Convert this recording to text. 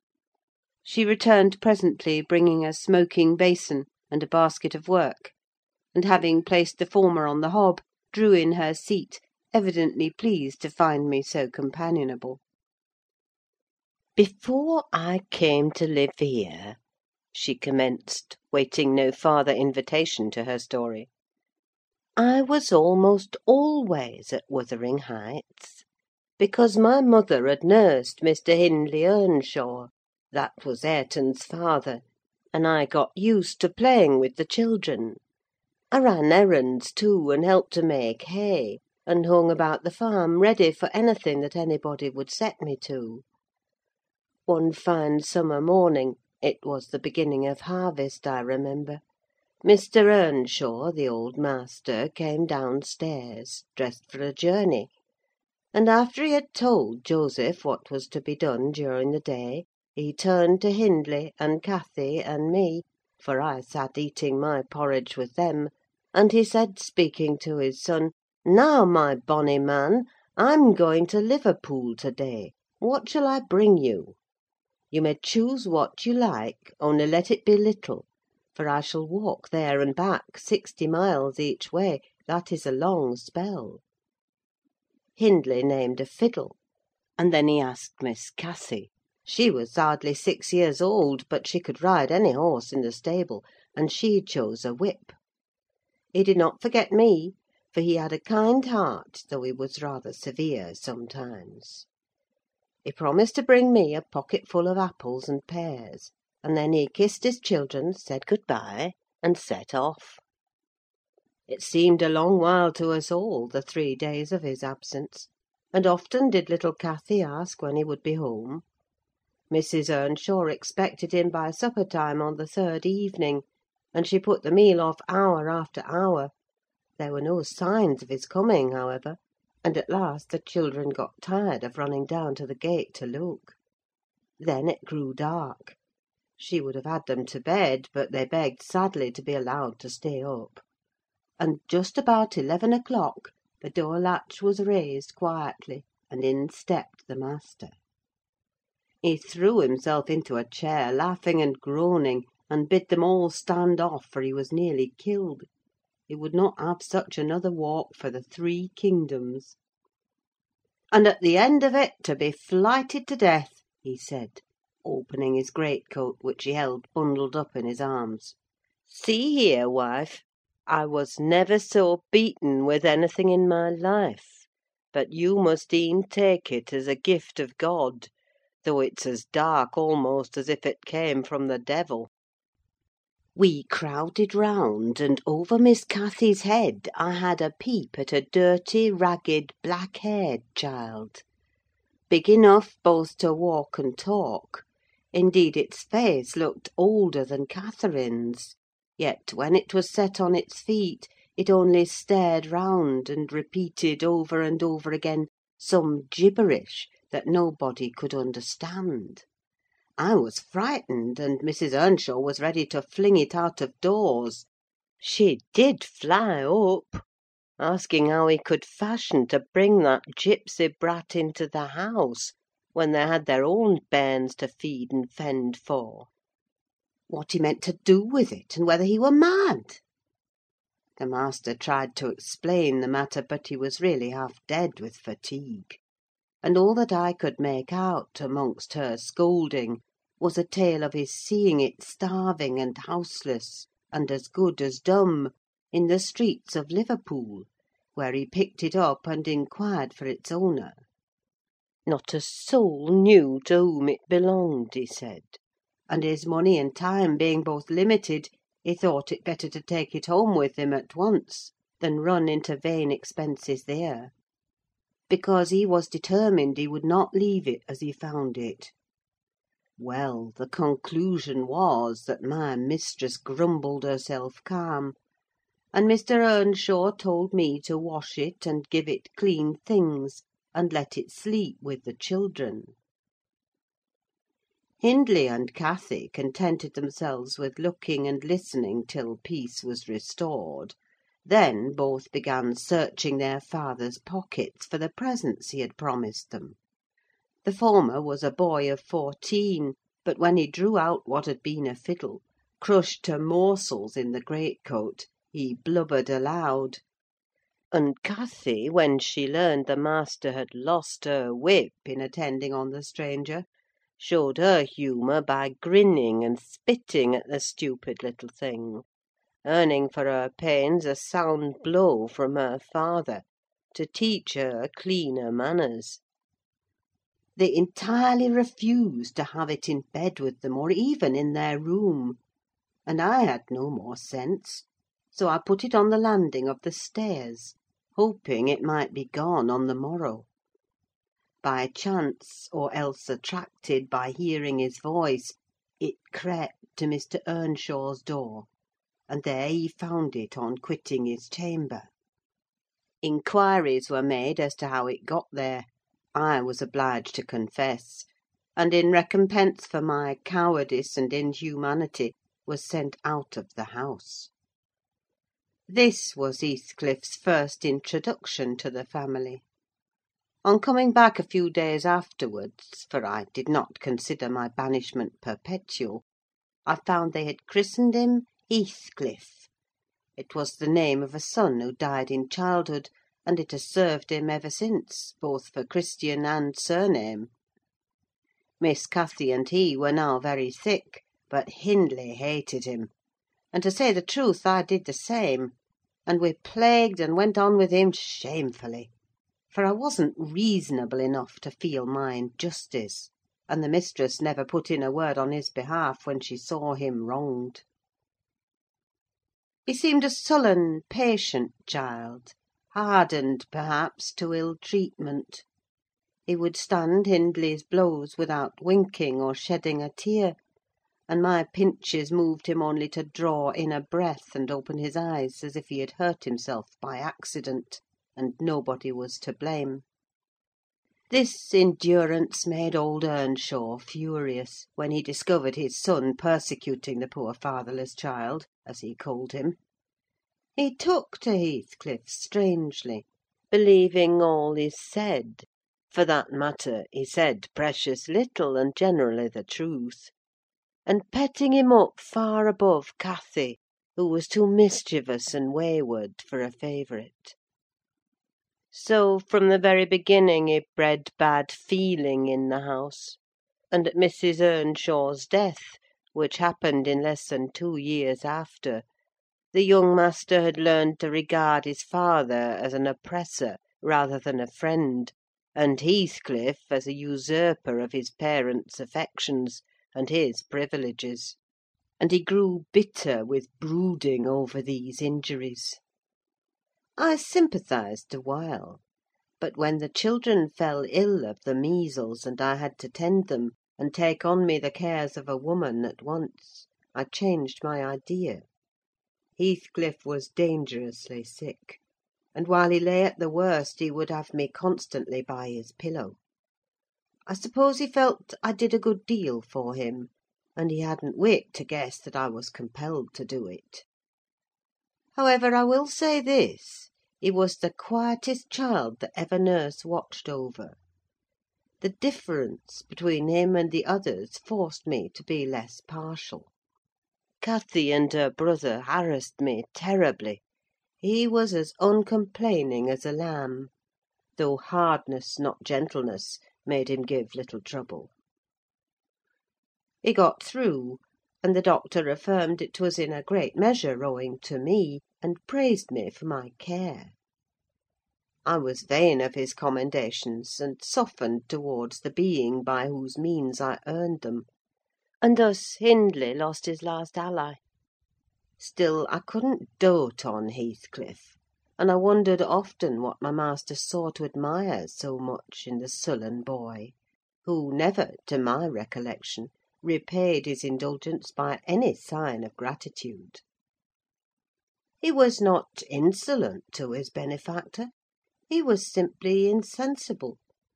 She returned presently, bringing a smoking basin and a basket of work and having placed the former on the hob, drew in her seat, evidently pleased to find me so companionable. "Before I came to live here," she commenced, waiting no farther invitation to her story, "I was almost always at Wuthering Heights, because my mother had nursed Mr. Hindley Earnshaw: that was Hareton's father, and I got used to playing with the children. I ran errands, too, and helped to make hay, and hung about the farm, ready for anything that anybody would set me to. One fine summer morning—it was the beginning of harvest, I remember—Mr. Earnshaw, the old master, came downstairs, dressed for a journey; and after he had told Joseph what was to be done during the day, he turned to Hindley, and Cathy, and me, for I sat eating my porridge with them, and he said, speaking to his son, "Now, my bonny man, I'm going to Liverpool to day: what shall I bring you? You may choose what you like, only let it be little, for I shall walk there and back, sixty miles each way: that is a long spell." Hindley named a fiddle, and then he asked Miss Cathy: she was hardly six years old, but she could ride any horse in the stable, and she chose a whip. He did not forget me, for he had a kind heart, though he was rather severe sometimes. He promised to bring me a pocketful of apples and pears, and then he kissed his children, said good bye, and set off. It seemed a long while to us all, the three days of his absence; and often did little Cathy ask when he would be home. Mrs. Earnshaw expected him by supper time on the third evening, and she put the meal off hour after hour: there were no signs of his coming, however, and at last the children got tired of running down to the gate to look. Then it grew dark: she would have had them to bed, but they begged sadly to be allowed to stay up; and just about eleven o'clock the door latch was raised quietly, and in stepped the master. He threw himself into a chair, laughing and groaning, and bid them all stand off, for he was nearly killed: he would not have such another walk for the three kingdoms. "And at the end of it, to be flighted to death!" he said, opening his greatcoat, which he held bundled up in his arms. "See here, wife! I was never so beaten with anything in my life; but you must e'en take it as a gift of God, though it's as dark almost as if it came from the devil." We crowded round, and over Miss Cathy's head I had a peep at a dirty, ragged, black haired child; big enough both to walk and talk: indeed, its face looked older than Catherine's; yet, when it was set on its feet, it only stared round, and repeated over and over again some gibberish that nobody could understand. I was frightened, and Mrs. Earnshaw was ready to fling it out of doors. She did fly up, asking how he could fashion to bring that gipsy brat into the house, when they had their own bairns to feed and fend for; what he meant to do with it, and whether he were mad. The master tried to explain the matter, but he was really half dead with fatigue; and all that I could make out, amongst her scolding, was a tale of his seeing it starving and houseless, and as good as dumb, in the streets of Liverpool, where he picked it up and inquired for its owner. Not a soul knew to whom it belonged, he said; and his money and time being both limited, he thought it better to take it home with him at once, than run into vain expenses there; because he was determined he would not leave it as he found it. Well, the conclusion was, that my mistress grumbled herself calm, and Mr. Earnshaw told me to wash it, and give it clean things, and let it sleep with the children. Hindley and Cathy contented themselves with looking and listening till peace was restored; then both began searching their father's pockets for the presents he had promised them. The former was a boy of fourteen, but when he drew out what had been a fiddle, crushed to morsels in the great–coat, he blubbered aloud; and Cathy, when she learned the master had lost her whip in attending on the stranger, showed her humour by grinning and spitting at the stupid little thing, earning for her pains a sound blow from her father, to teach her cleaner manners. They entirely refused to have it in bed with them, or even in their room; and I had no more sense, so I put it on the landing of the stairs, hoping it might be gone on the morrow. By chance, or else attracted by hearing his voice, it crept to Mr. Earnshaw's door, and there he found it on quitting his chamber. Inquiries were made as to how it got there: I was obliged to confess; and in recompense for my cowardice and inhumanity, was sent out of the house. This was Heathcliff's first introduction to the family. On coming back a few days afterwards, for I did not consider my banishment perpetual, I found they had christened him Heathcliff: it was the name of a son who died in childhood, and it has served him ever since, both for Christian and surname. Miss Cathy and he were now very thick, but Hindley hated him; and to say the truth, I did the same; and we plagued and went on with him shamefully for I wasn't reasonable enough to feel my injustice, and the mistress never put in a word on his behalf when she saw him wronged. He seemed a sullen, patient child, hardened, perhaps, to ill treatment. He would stand Hindley's blows without winking or shedding a tear, and my pinches moved him only to draw in a breath and open his eyes, as if he had hurt himself by accident and nobody was to blame. This endurance made old Earnshaw furious, when he discovered his son persecuting the poor fatherless child, as he called him. He took to Heathcliff strangely, believing all he said: for that matter, he said precious little, and generally the truth; and petting him up far above Cathy, who was too mischievous and wayward for a favourite. So, from the very beginning, he bred bad feeling in the house; and at Mrs. Earnshaw's death, which happened in less than two years after, the young master had learned to regard his father as an oppressor rather than a friend, and Heathcliff as a usurper of his parent's affections and his privileges; and he grew bitter with brooding over these injuries. I sympathised awhile; but when the children fell ill of the measles, and I had to tend them, and take on me the cares of a woman, at once, I changed my idea. Heathcliff was dangerously sick, and while he lay at the worst he would have me constantly by his pillow. I suppose he felt I did a good deal for him, and he hadn't wit to guess that I was compelled to do it. However, I will say this: he was the quietest child that ever nurse watched over. The difference between him and the others forced me to be less partial. Cathy and her brother harassed me terribly: he was as uncomplaining as a lamb; though hardness, not gentleness, made him give little trouble. He got through, and the doctor affirmed it was in a great measure owing to me, and praised me for my care. I was vain of his commendations, and softened towards the being by whose means I earned them; and thus Hindley lost his last ally. Still, I couldn't dote on Heathcliff, and I wondered often what my master saw to admire so much in the sullen boy, who never, to my recollection, repaid his indulgence by any sign of gratitude. He was not insolent to his benefactor: he was simply insensible,